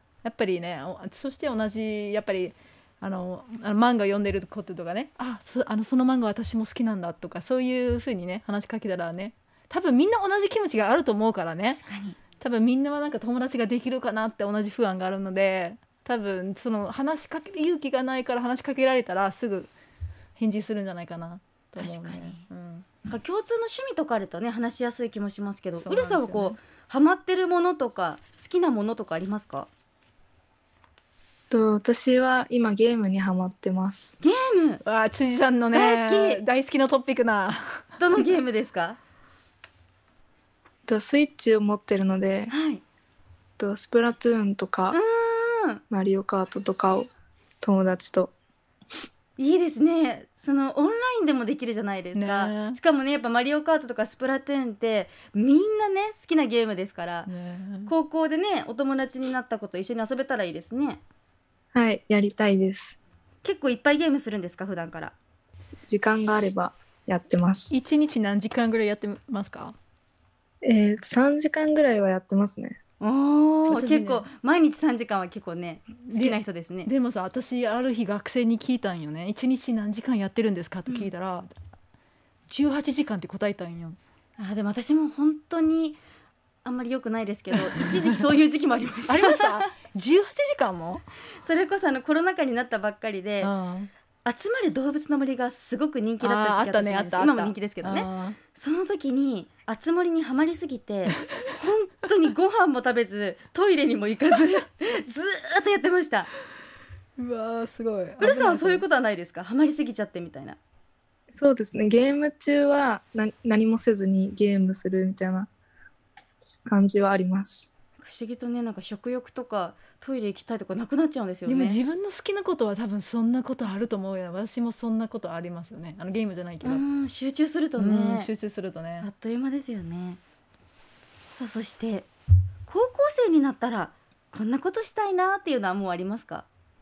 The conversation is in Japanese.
やっぱりねおそして同じやっぱりあのあの漫画読んでることとかねあそあのその漫画私も好きなんだとかそういうふうにね話しかけたらね多分みんな同じ気持ちがあると思うからね確かに多分みんなはなんか友達ができるかなって同じ不安があるので多分その話しかけ勇気がないから話しかけられたらすぐ返事するんじゃないかなと思うね。確かにうんなんか共通の趣味とかあるとね話しやすい気もしますけどそうウなんでルすよさんねはこうハマってるものとか好きなものとかありますかと私は今ゲームにハマってます。ゲームわあ辻さんのね大好き大好きのトピックなどのゲームですかとスイッチを持ってるので、はいとスプラトゥーンとかうんマリオカートとかを友達と。いいですねそのオンラインでもできるじゃないですか、ねえしかもねやっぱ「マリオカート」とか「スプラトゥーン」ってみんなね好きなゲームですから、高校でねお友達になった子と一緒に遊べたらいいですねはい、やりたいです。結構いっぱいゲームするんですか普段から時間があればやってます。一日何時間ぐらいやってますかえー、3時間ぐらいはやってますね。おお、私ね結構毎日3時間は結構ね好きな人ですねでもさ私ある日学生に聞いたんよね一日何時間やってるんですかと聞いたら、18時間って答えたんよあーでも私も本当にあんまり良くないですけど一時期そういう時期もありましたありました 18時間も、 それこそあのコロナ禍になったばっかりでうん集まる動物の森がすごく人気だった時期あーあったねだんですあったあった今も人気ですけどねあその時に熱森にはまりすぎて 本当にご飯も食べずトイレにも行かずず ーっとやってましたーうわーすごいううるさんはそういうこことはないですかはまりすぎちゃってみたいなそうですね。ゲーム中はな何もせずにゲームするみたいな感じはあります。不思議とねなんか食欲とかトイレ行きたいとかなくなっちゃうんですよでもね自分の好きなことは多分そんなことあると思うよ私もそんなことありますよねあのゲームじゃないけうど、ん集中するとうんね集中するとねあっという間ですよねさあそして高校生になったらこんなことしたいなっていうのはもうありますか